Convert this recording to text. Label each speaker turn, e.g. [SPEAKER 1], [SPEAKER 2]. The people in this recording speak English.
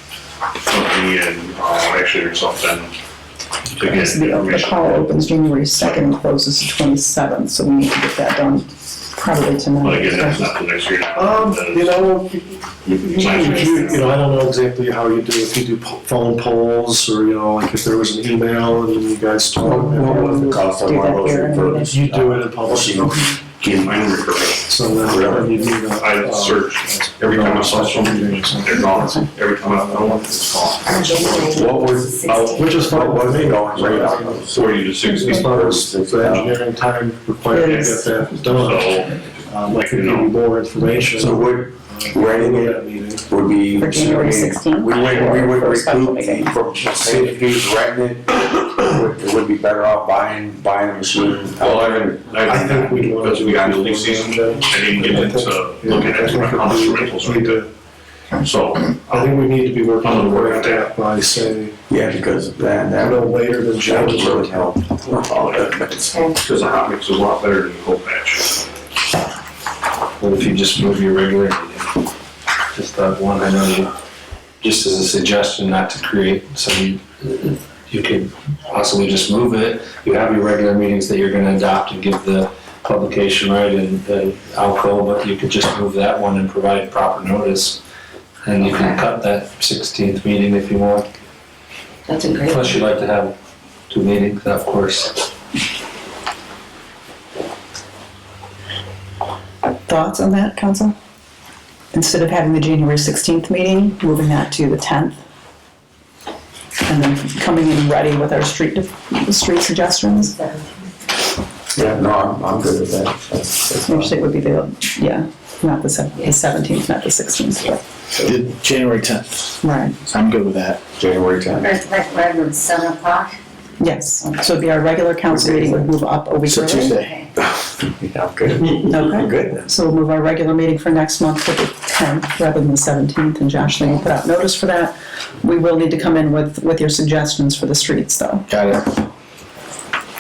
[SPEAKER 1] company and, uh, actually or something to get
[SPEAKER 2] Because the, the
[SPEAKER 1] information.
[SPEAKER 2] call opens January second and closes the twenty-seventh, so we need to get that done probably
[SPEAKER 1] But
[SPEAKER 2] tonight.
[SPEAKER 1] again, that's not the next year.
[SPEAKER 3] Um, you know, you, you, you know, I don't know exactly how you do, if you do po- phone polls, or, you know, like if there was an email and you guys
[SPEAKER 4] What
[SPEAKER 3] talk.
[SPEAKER 4] was the cost of one of those refurbished?
[SPEAKER 3] You do it in public,
[SPEAKER 4] Can
[SPEAKER 1] Mine are recurring.
[SPEAKER 3] so then, then you need a. uh,
[SPEAKER 1] I search every time I saw something, they're gone. Every time I found one, it's gone.
[SPEAKER 4] What was, uh,
[SPEAKER 3] Which is fine.
[SPEAKER 4] what was the going rate on those?
[SPEAKER 1] Forty to sixty.
[SPEAKER 3] As
[SPEAKER 1] So,
[SPEAKER 3] far as the engineering time required to get that done, um, like we need more information. Uh,
[SPEAKER 4] So would writing it
[SPEAKER 3] that meeting.
[SPEAKER 4] would be.
[SPEAKER 2] For January 16th?
[SPEAKER 4] We would, we would
[SPEAKER 2] For a special
[SPEAKER 4] recruit
[SPEAKER 2] meeting.
[SPEAKER 4] the, from, say if he's renting it, would- it would be better off buying, buying a machine.
[SPEAKER 1] Well, I mean,
[SPEAKER 3] I think
[SPEAKER 1] I,
[SPEAKER 3] we'd want to.
[SPEAKER 1] because we got building season, I didn't get into looking at how much rentals we do. So,
[SPEAKER 3] I think we need to be working
[SPEAKER 1] I'm
[SPEAKER 3] on
[SPEAKER 1] gonna work
[SPEAKER 3] the
[SPEAKER 1] on that.
[SPEAKER 3] that by say,
[SPEAKER 4] Yeah, because that, that
[SPEAKER 3] no
[SPEAKER 4] would,
[SPEAKER 3] later than
[SPEAKER 4] that would
[SPEAKER 3] January.
[SPEAKER 4] really help. All that, but it's-
[SPEAKER 1] because the hot mix is a lot better than the cold patch. What if you just move your regular?
[SPEAKER 5] Just that one, I know you, just as a suggestion not to create, so you, you could possibly just move it. You have your regular meetings that you're gonna adopt and give the publication right and the outcome, but you could just move that one and provide proper notice. And you can cut that sixteenth meeting if you want,
[SPEAKER 6] That's a great.
[SPEAKER 5] unless you'd like to have two meetings, of course.
[SPEAKER 2] Thoughts on that, council? Instead of having the January sixteenth meeting, moving that to the tenth? And then coming in ready with our street, street suggestions,
[SPEAKER 4] yeah, no, I'm, I'm good with that. That's- that's fine.
[SPEAKER 2] actually it would be the, yeah, not the seventeenth, not the sixteenth, but,
[SPEAKER 7] The January 10th.
[SPEAKER 2] right,
[SPEAKER 7] I'm good with that.
[SPEAKER 4] January tenth.
[SPEAKER 6] Right, right, right, it's seven o'clock.
[SPEAKER 2] yes. So it'd be our regular council meeting would move up a week
[SPEAKER 7] So
[SPEAKER 2] early.
[SPEAKER 7] Tuesday.
[SPEAKER 6] Okay.
[SPEAKER 4] Yeah, I'm good. I'm
[SPEAKER 2] Okay.
[SPEAKER 4] good then.
[SPEAKER 2] So we'll move our regular meeting for next month to the tenth rather than the seventeenth, and Josh, then will put out notice for that. We will need to come in with, with your suggestions for the streets though.
[SPEAKER 7] Got it.